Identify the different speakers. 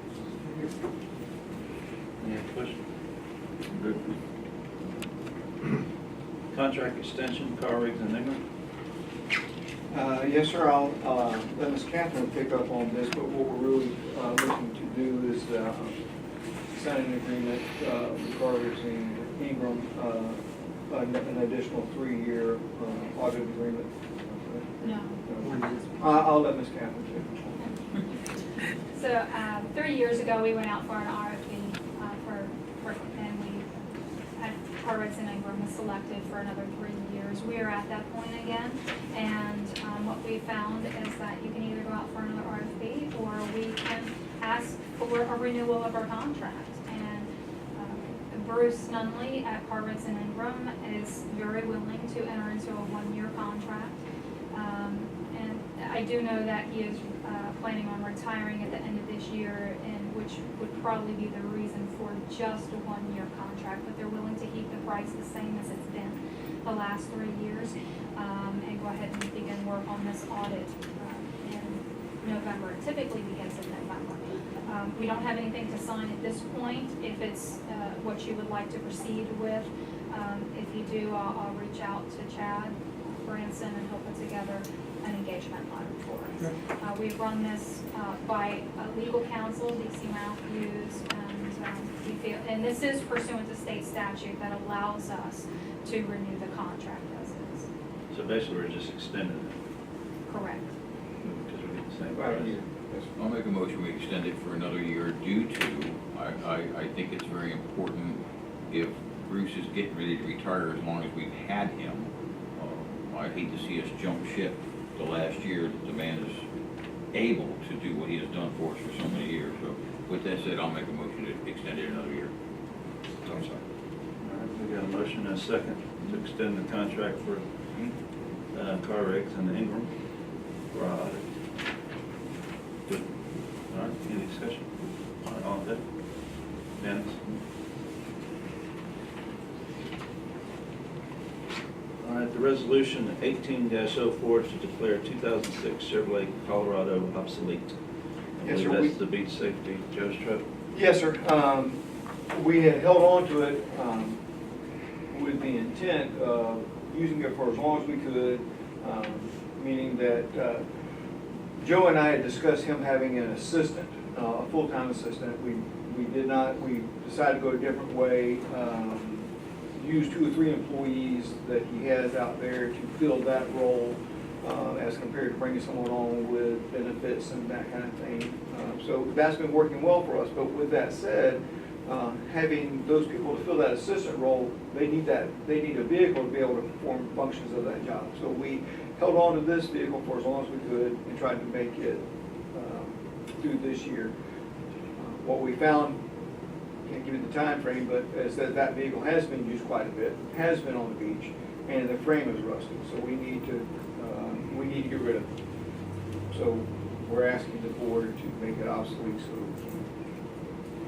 Speaker 1: Any other questions? Contract extension, car rigs and Ingram.
Speaker 2: Uh, Yes, sir, I'll uh, let Ms. Catherine pick up on this, but what we're really uh, looking to do is uh, sign an agreement uh, with Carter's and Ingram, uh, an an additional three-year uh, audit agreement.
Speaker 3: No.
Speaker 2: Uh, I'll let Ms. Catherine take it.
Speaker 3: So, um, three years ago, we went out for an RFP, uh, for, for, and we, at Harvard's and Ingram was selected for another three years. We are at that point again, and, um, what we found is that you can either go out for another RFP, or we can ask for a renewal of our contract. And um, Bruce Nunley at Harvard's and Ingram is very willing to enter into a one-year contract. Um, And I do know that he is uh, planning on retiring at the end of this year, and which would probably be the reason for just a one-year contract, but they're willing to keep the price the same as it's been the last three years, um, and go ahead and begin work on this audit uh, in November. It Typically begins in November. Um, We don't have anything to sign at this point. If it's uh, what you would like to proceed with, um, if you do, I'll, I'll reach out to Chad Branson and he'll put together an engagement letter for us. Uh, we've run this, uh, by uh, legal counsel, DC Matthews, and, um, we feel, and this is pursuant to state statute that allows us to renew the contract as is.
Speaker 1: So basically, we're just extending it
Speaker 3: Correct.
Speaker 1: because we're getting the same
Speaker 2: Right
Speaker 1: price.
Speaker 2: here. Yes,
Speaker 4: I'll make a motion, we extend it for another year due to, I, I, I think it's very important, if Bruce is getting ready to retire, as long as we've had him, uh, I hate to see us jump ship the last year that the man is able to do what he has done for us for so many years. So with that said, I'll make a motion to extend it another year. I'm sorry.
Speaker 1: All right, we got a motion and a second to extend the contract for uh, car rigs and Ingram. for our audit. Good. All right, any discussion? All right, All in favor? Dennis? All right, the resolution eighteen 4 to declare two thousand six Chevrolet Colorado obsolete. I
Speaker 2: Yes, sir,
Speaker 1: believe
Speaker 2: we-
Speaker 1: That's the beach safety, Joe's truck.
Speaker 2: Yes, sir. Um, We had held on to it um, with the intent of using it for as long as we could, um, meaning that uh, Joe and I had discussed him having an assistant, uh, a full-time assistant. We, we did not, we decided to go a different way, um, use two or three employees that he has out there to fill that role uh, as compared to bringing someone on with benefits and that kind of thing. Uh, So that's been working well for us, but with that said, uh, having those people to fill that assistant role, they need that, they need a vehicle to be able to perform functions of that job. So we held on to this vehicle for as long as we could and tried to make it um, through this year. Uh, What we found can't give you the time frame, but is that that vehicle has been used quite a bit, has been on the beach, and the frame is rusted, so we need to, uh, we need to get rid of it. So we're asking the board to make it obsolete, so.